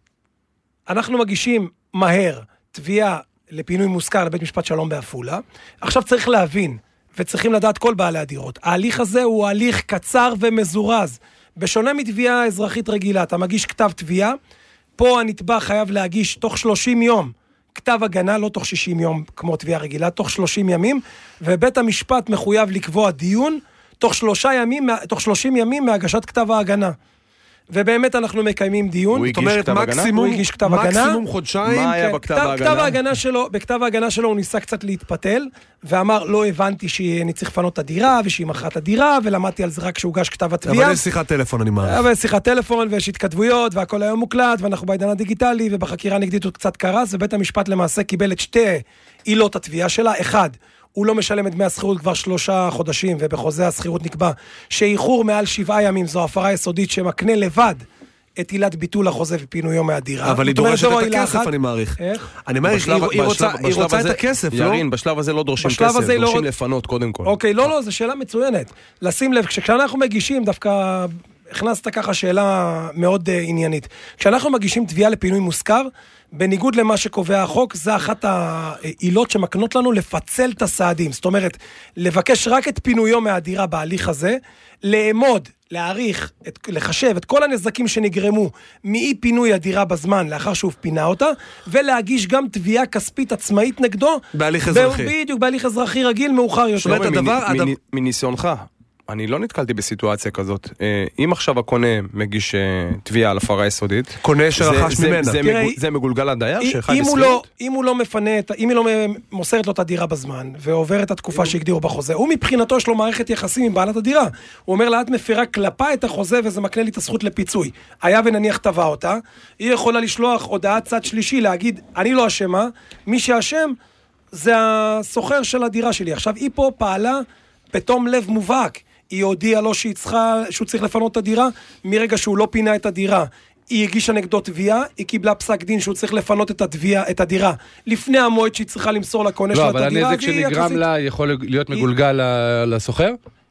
אנחנו מגישים מהר תביעה לפינוי מושכר לבית משפט שלום בעפולה. עכשיו צריך להבין, וצריכים לדעת כל בעלי הדירות, ההליך הזה הוא הליך קצר ומזורז. בשונה מתביעה אזרחית רגילה, אתה מגיש כתב תביעה, פה הנתבע חייב להגיש תוך 30 יום כתב הגנה, לא תוך 60 יום כמו תביעה רגילה, תוך 30 ימים, ובית המשפט מחויב לקבוע דיון תוך, שלושה ימים, מה- תוך 30 ימים מהגשת כתב ההגנה. ובאמת אנחנו מקיימים דיון. הוא זאת אומרת, הגיש כתב הגנה? מקסימום- הוא הגיש כתב הגנה. מקסימום חודשיים. מה היה כן, בכתב כתב- ההגנה? כתב ההגנה שלו, בכתב ההגנה שלו הוא ניסה קצת להתפתל, ואמר, לא הבנתי שאני צריך לפנות את הדירה, ושהיא מכרה את הדירה, ולמדתי על זה רק כשהוגש כתב התביעה. אבל יש שיחת טלפון, אני מעריך. אבל יש שיחת אה, טלפון ויש התכתבויות והכל היום מוקלט ואנחנו בעידן הדיגיטלי ובחקירה הנגדית הוא קצת קרס ובית המשפט למעשה קיבל את שתי עילות התביעה שלה. אחד, הוא לא משלם את דמי השכירות כבר שלושה חודשים ובחוזה השכירות נקבע שאיחור מעל שבעה ימים זו הפרה יסודית שמקנה לבד את עילת ביטול החוזה ופינויו מהדירה. אבל היא זאת אומרת, דורשת זו לא את עילה הכסף, אחת. אני מעריך. איך? אני אומר, בשלב- היא- היא רוצה- בשלב- היא בשלב רוצה את הזה- הכסף, לא? ירין, בשלב הזה לא דורשים בשלב כסף, הזה לא דורשים רוצ- לפנות קודם כל. אוקיי, אה. לא, לא, זו שאלה מצוינת. לשים לב, כש- כשאנחנו מגישים, דווקא הכנסת ככה שאלה מאוד uh, עניינית. כשאנחנו מגישים תביעה לפינוי מושכר, בניגוד למה שקובע החוק, זה אחת העילות שמקנות לנו לפצל את הסעדים. זאת אומרת, לבקש רק את פינויו מהדירה בהליך הזה, לאמוד, להעריך, את, לחשב את כל הנזקים שנגרמו מאי פינוי הדירה בזמן לאחר שהוא פינה אותה, ולהגיש גם תביעה כספית עצמאית נגדו. בהליך ב- אזרחי. בדיוק, בהליך אזרחי רגיל מאוחר יותר. זאת אומרת, שלומי, הדבר- מני- הדבר- מני- מניסיונך, אני לא נתקלתי בסיטואציה כזאת. אה, אם עכשיו הקונה מגיש אה, תביעה על הפרה יסודית, קונה זה- שרכש זה- ממנה. זה תראה, מגו- זה מגולגל לדייר אם- שחי אם הוא לא, בשכירות? אם הוא לא מפנה, את ה- אם היא לא מ- מוסרת לו את הדירה בזמן, ועוברת את התקופה שהגדירו בחוזה, הוא מבחינתו יש לו מערכת יחסים עם בעלת הדירה. הוא אומר לה, את מפירה כלפיי את החוזה וזה מקנה לי את הזכות לפיצוי. היה ונניח תבע אותה, היא יכולה לשלוח הודעת צד שלישי, להגיד, אני לא אשמה, מי שאשם זה הסוחר של הדירה שלי. עכשיו, היא פה פעלה בתום לב מובהק. היא הודיעה לו שהיא צריכה, שהוא צריך לפנות את הדירה מרגע שהוא לא פינה את הדירה. היא הגישה נגדו תביעה, היא קיבלה פסק דין שהוא צריך לפנות את, התביעה, את הדירה לפני המועד שהיא צריכה למסור לקונה לא, שלה את אבל הדירה, הנזק והיא שנגרם לה יכול להיות מגולגל ל- לסוחר?